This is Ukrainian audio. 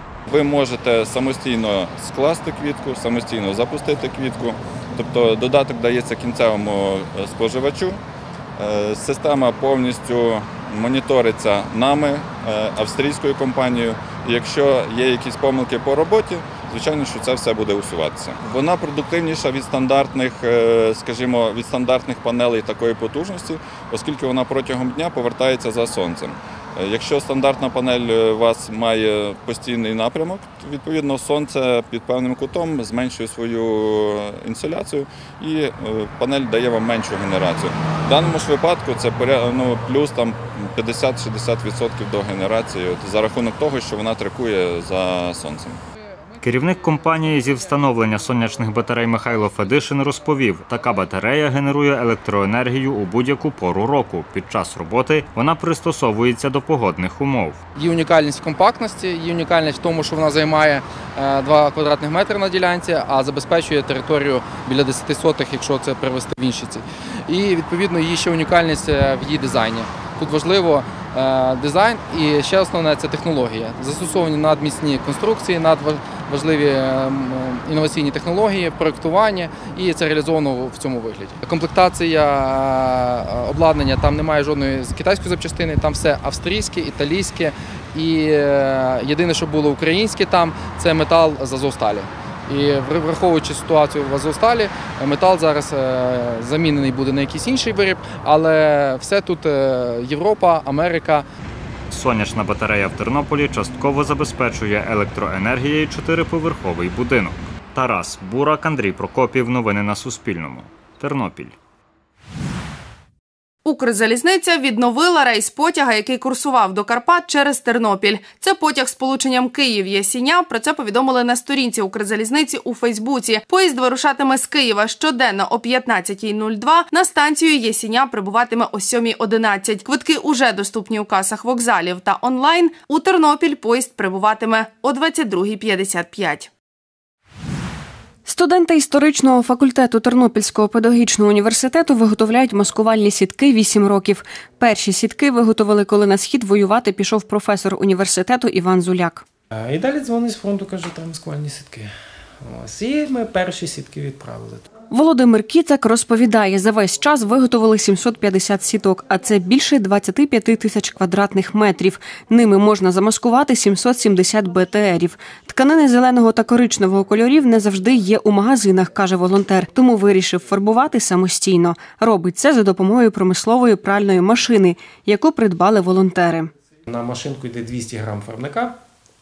Ви можете самостійно скласти квітку, самостійно запустити квітку. Тобто додаток дається кінцевому е, споживачу. Е, Система повністю моніториться нами, е, австрійською компанією. Якщо є якісь помилки по роботі, звичайно, що це все буде усуватися. Вона продуктивніша від стандартних, е, скажімо, від стандартних панелей такої потужності, оскільки вона протягом дня повертається за сонцем. Е, Якщо стандартна панель е, у вас має постійний напрямок, відповідно сонце під певним кутом зменшує свою інсоляцію і е, панель дає вам меншу генерацію. В даному ж випадку це ну, плюс там 50-60% до генерації за рахунок того, що вона тракує за сонцем. Керівник компанії зі встановлення сонячних батарей Михайло Федишин розповів, така батарея генерує електроенергію у будь-яку пору року. Під час роботи вона пристосовується до погодних умов. Її унікальність в компактності, її унікальність в тому, що вона займає 2 квадратних метри на ділянці, а забезпечує територію біля 10 сотих, якщо це привести в інші ці. І відповідно її ще унікальність е, в її дизайні. Тут важливо е, дизайн і ще основне це технологія. Застосовані надміцні конструкції, надважливі е, м, інноваційні технології, проєктування, і це реалізовано в цьому вигляді. Комплектація е, обладнання там немає жодної китайської запчастини, там все австрійське, італійське. І е, єдине, що було українське там, це метал з Азовсталі. І враховуючи ситуацію в Азовсталі, метал зараз е, замінений буде на якийсь інший виріб, але все тут е, Європа, Америка. Сонячна батарея в Тернополі частково забезпечує електроенергією чотириповерховий будинок. Тарас Бурак, Андрій Прокопів. Новини на Суспільному. Тернопіль. Укрзалізниця відновила рейс потяга, який курсував до Карпат через Тернопіль. Це потяг з полученням Київ Ясіня. Про це повідомили на сторінці Укрзалізниці у Фейсбуці. Поїзд вирушатиме з Києва щоденно о 15.02. На станцію Ясіня прибуватиме о 7.11. Квитки уже доступні у касах вокзалів та онлайн. У Тернопіль поїзд прибуватиме о 22.55. Студенти історичного факультету Тернопільського педагогічного університету виготовляють маскувальні сітки 8 років. Перші сітки виготовили, коли на схід воювати пішов професор університету Іван Зуляк. І далі дзвонить з фронту, каже, там маскувальні сітки. Ось, і ми перші сітки відправили. Володимир Кіцак розповідає, за весь час виготовили 750 сіток, а це більше 25 тисяч квадратних метрів. Ними можна замаскувати 770 БТРів. Тканини зеленого та коричневого кольорів не завжди є у магазинах, каже волонтер, тому вирішив фарбувати самостійно. Робить це за допомогою промислової пральної машини, яку придбали волонтери. На машинку йде 200 грам фарбника.